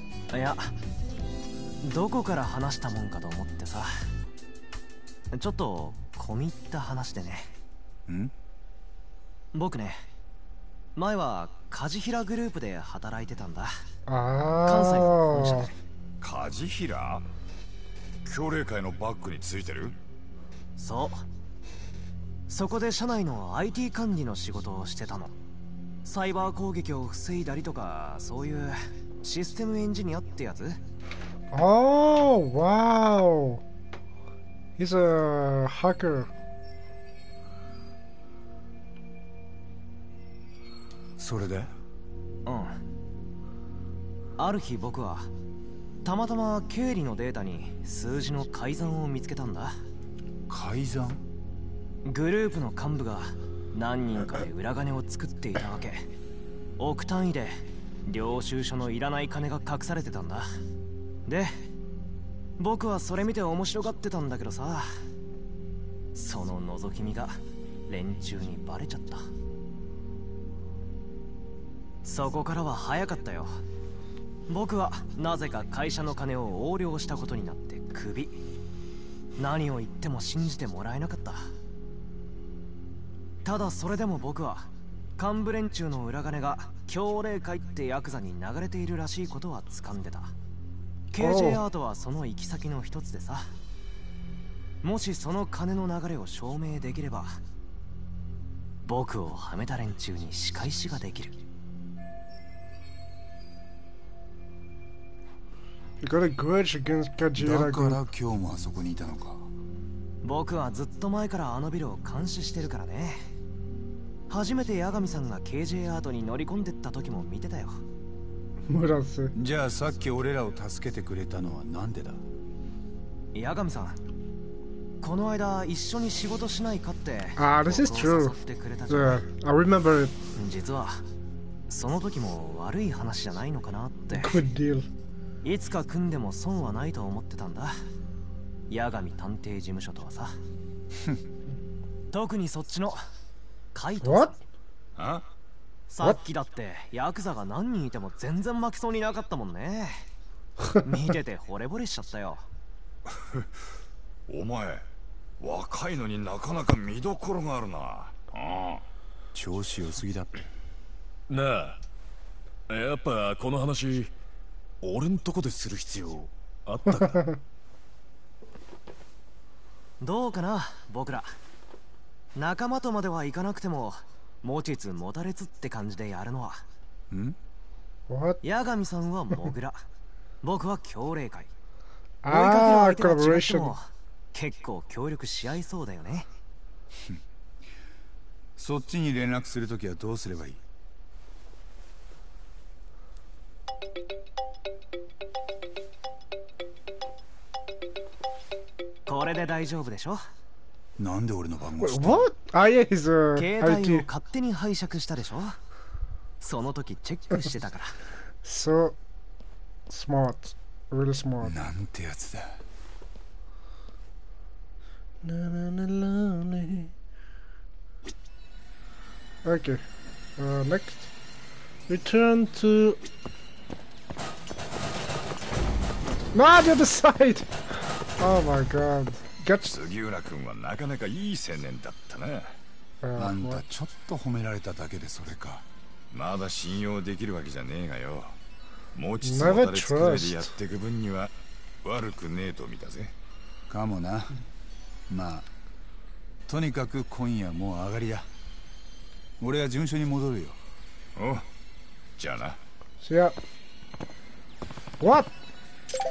いやどこから話したもんかと思ってさ。ちょっと込み入った話でね。ん？僕ね前は梶平グループで働いてたんだ。Ah. 関西の本社で。梶平協励会のバッグについてる？そう。そこで社内の IT 管理の仕事をしてたのサイバー攻撃を防いだりとかそういうシステムエンジニアってやつ？Oh, wow. He's a hacker. それで？うん。ある日僕はたまたま経理のデータに数字の改ざんを見つけたんだ。改ざん？グループの幹部が何人かで裏金を作っていたわけ。億単位で領収書のいらない金が隠されてたんだ。で僕はそれ見て面白がってたんだけどさ。その覗き見が連中にバレちゃった。そこからは早かったよ。僕はなぜか会社の金を横領したことになってクビ。何を言っても信じてもらえなかった。ただそれでも僕は幹部連中の裏金が協励会ってヤクザに流れているらしいことは掴んでた。KJ アートはその行き先の一つでさ。もしその金の流れを証明できれば僕をはめた連中に仕返しができる。You got a grudge against だ Kajira か Group. ら今日もあそこにいたのか。僕はずっと前からあのビルを監視してるからね初めて八神さんが KJ アートに乗り込んでった時も見てたよ.じゃあさっき俺らを助けてくれたのはなんでだ？八神さんこの間一緒に仕事しないかって Ah, this is true. Yeah, I remember it. 実はその時も悪い話じゃないのかなって Good deal. いつか組んでも損はないと思ってたんだ八神探偵事務所とはさ 特にそっちのカイトさん。What? あ？さっきだってヤクザが何人いても全然負けそうになかったもんね。見てて惚れ惚れしちゃったよ。お前若いのになかなか見どころがあるな。ああ。調子良すぎだ。ってなあやっぱこの話俺んとこでする必要あったか？どうかな僕ら仲間とまではいかなくても持ちつ持たれつって感じでやるのは。ん?八神さんはモグラ僕は強霊界。追い Ah, かける相手が違って collaboration. も結構協力し合いそうだよね。そっちに連絡するときはどうすればいい？これで大丈夫でしょ？なんで俺の番号知って What? あ、いや、his、uh, 携帯を勝手に拝借したでしょその時チェックしてたから。so smart. Really smart. なんてやつだ。Okay. Uh, next. Return to. No, the other side! Oh my god. Get. 杉浦君はなかなかいい青年だったな Uh, あんた?ちょっと褒められただけでそれかまだ信用できるわけじゃねえがよ持ちつ持たれつくらい trust. でやっていく分には悪くねえと見たぜかもなまあとにかく今夜もう上がりだ俺は事務所に戻るよおうじゃあな See ya. What?